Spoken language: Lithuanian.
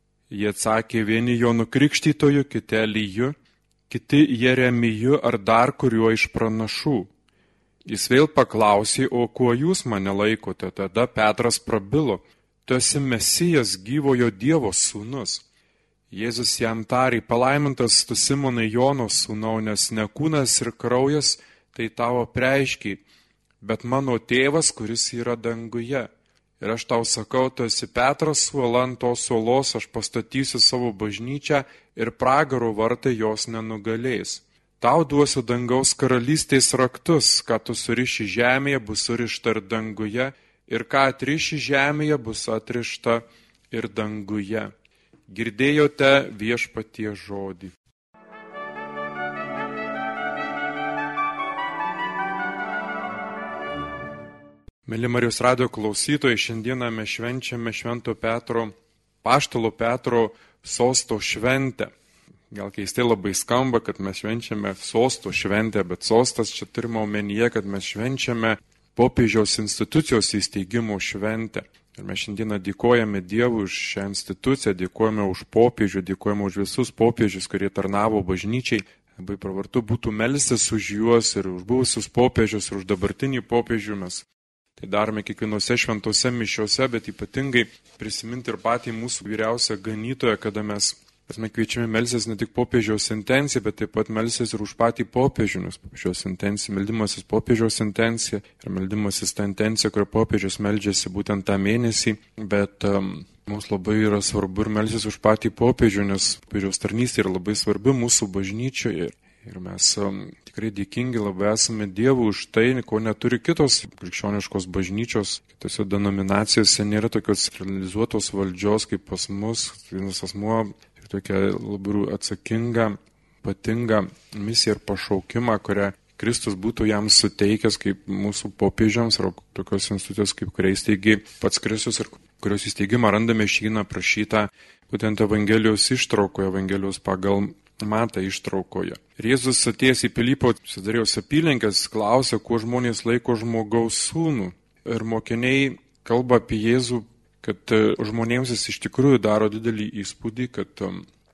Jie atsakė vieni jo nukrikštytoju, kiti Elyju, kiti Jeremiju ar dar kuriuo iš pranašų. Jis vėl paklausė, o kuo jūs mane laikote? Tada Petras prabilo, tu esi Mesijas gyvojo Dievo sūnus. Jėzus jam tarė, palaimintas tu Simonai Jono sūnau, nes ne kūnas ir kraujas tai tavo preiškiai, bet mano tėvas, kuris yra danguje. Ir aš tau sakau, tu esi Petras suola ant tos suolos, aš pastatysiu savo bažnyčią ir pragaro vartai jos nenugalės. Tau duosiu dangaus karalystės raktus, ką tu suriši žemėje, bus surišta ir danguje, ir ką atriši žemėje, bus atrišta ir danguje. Girdėjote viešpatie žodį. Mėly Marijos radio klausytojai, šiandieną mes švenčiame Švento Petro, Paštalo Petro sosto šventę. Gal keistai labai skamba, kad mes švenčiame sosto šventę, bet sostas čia turime omenyje, kad mes švenčiame popiežiaus institucijos įsteigimo šventę. Ir mes šiandieną dėkojame Dievui už šią instituciją, dėkojame už popiežių, dėkojame už visus popiežius, kurie tarnavo bažnyčiai. Labai pravartu būtų melstis už juos ir už buvusius popiežius ir už dabartinį popiežių. Mes Tai darome kiekvienose šventose mišiuose, bet ypatingai prisiminti ir patį mūsų vyriausią ganytoją, kada mes Mes kviečiame melsis ne tik popiežiaus intenciją, bet taip pat melsis ir už patį popiežių, nes popiežiaus intencija, meldimasis popiežiaus intencija ir meldimasis ta intencija, kur popiežius meldžiasi būtent tą mėnesį, bet um, mums labai yra svarbu ir melsis už patį popiežių, nes popiežiaus tarnystė yra labai svarbi mūsų bažnyčioje. Ir mes um, tikrai dėkingi labai esame Dievui už tai, ko neturi kitos krikščioniškos bažnyčios, kitose denominacijose nėra tokios centralizuotos valdžios kaip pas mus, vienas asmuo ir tokia labai atsakinga, patinga misija ir pašaukimą, kurią Kristus būtų jam suteikęs kaip mūsų popiežiams ar tokios institucijos, kaip kuriais teigi pats Kristus ir kurios įsteigimą randame šyną prašytą būtent Evangelijos ištraukoje, Evangelijos pagal matą ištraukoje. Ir Jėzus atėjęs į Pilypo Cezarijos apylinkės klausė, kuo žmonės laiko žmogaus sūnų. Ir mokiniai kalba apie Jėzų kad e, žmonėms jis iš tikrųjų daro didelį įspūdį, kad e,